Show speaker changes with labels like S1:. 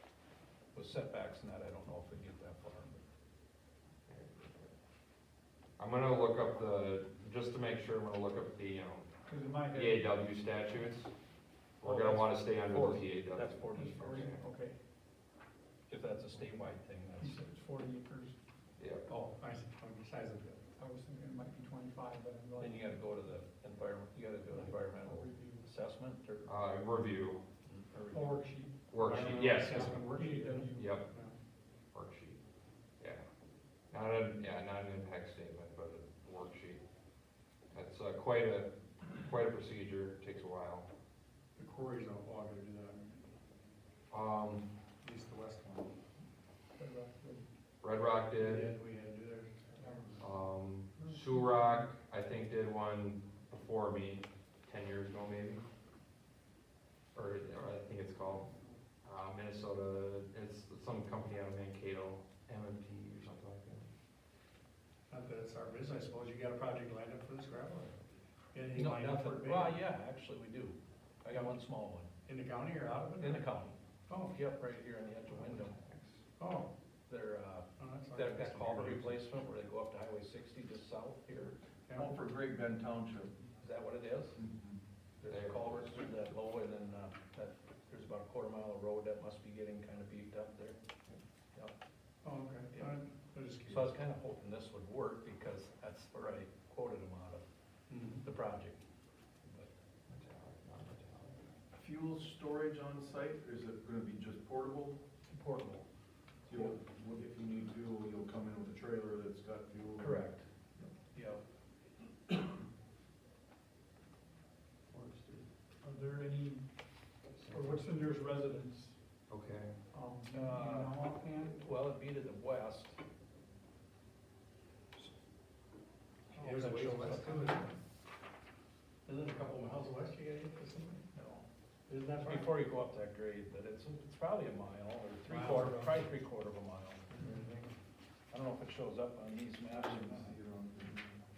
S1: with setbacks and that, I don't know if we get that far. but-
S2: I'm gonna look up the, just to make sure, I'm gonna look up the, um,
S3: Cause in my head,
S2: EAW statutes.
S1: Oh,
S2: We're gonna
S1: that's
S2: wanna stay under
S1: forty.
S2: the EAW.
S1: That's forty
S3: it's forty,
S1: acres.
S3: okay,
S1: If that's a statewide thing,
S3: you
S1: that's,
S3: said it's forty acres,
S2: Yeah,
S4: Oh, I see, on the size of it.
S3: I was thinking it might be twenty-five, but I'm
S1: then
S3: like.
S1: you gotta go to the environment, you gotta do an
S3: I'll
S1: environmental
S3: review
S1: assessment or.
S2: uh, review,
S1: or
S3: the
S1: review.
S3: Or she,
S2: worksheet, yes,
S4: That's
S2: yes,
S4: what
S3: worksheet,
S4: worksheet,
S3: then you-
S2: yep,
S4: yeah.
S2: worksheet, yeah. Not a, yeah, not an impact statement, but a worksheet. That's, uh, quite a, quite a procedure, takes a while.
S4: The quarries don't all gonna do that,
S2: Um,
S4: at least the west one.
S3: but, uh, the-
S2: Red Rock did,
S4: Yeah, we had to do theirs.
S1: Uh,
S2: Um, Rock, I think, did one before me, ten years ago maybe. Or, or I think it's called, uh, Minnesota, it's some company out of Mankato, MMP or something like that.
S4: Not that it's our business, I suppose you got a project lined up for this gravel? Anything
S1: No,
S4: lined up for
S1: nothing,
S4: bid?
S1: well, yeah, actually, we do. I got one small one,
S4: In the county or out of it?
S1: in the county,
S4: Oh,
S1: yep, right here on the edge of Wyndham.
S4: oh,
S1: They're, uh,
S4: oh, that's. all
S1: that,
S4: right.
S1: that culvert replacement where they go up to Highway sixty just south here,
S4: Yeah.
S5: All for Great Bend Township. Mm-hmm.
S1: is that what it is? There's a culvert through that low and then, uh, that, there's about a quarter mile of road that must be getting kinda beefed up there.
S4: Oh, okay,
S1: Yeah.
S4: I, I just
S1: So I
S4: curious.
S1: was kinda hoping this would work because that's where I quoted them out of,
S4: Mhm.
S1: the project.
S5: Fuel storage on site, is it gonna be just portable?
S1: Portable.
S5: You'll, if you need fuel, you'll come in with a trailer that's got fuel.
S1: Correct. Yeah,
S3: Are there any, or what's the nearest residence,
S2: Okay,
S3: um, do you know
S1: Uh,
S3: offhand?
S1: well, it'd be to the west.
S3: Oh,
S1: Here's a ways west.
S4: Isn't it a couple miles west you gotta get to somewhere?
S1: No.
S4: Isn't that
S1: That's
S4: far?
S1: before you go up that grade, but it's, it's probably a mile or three
S4: Miles
S1: quarter,
S4: around.
S1: probably three quarter of a mile. I don't know if it shows up on these maps or not.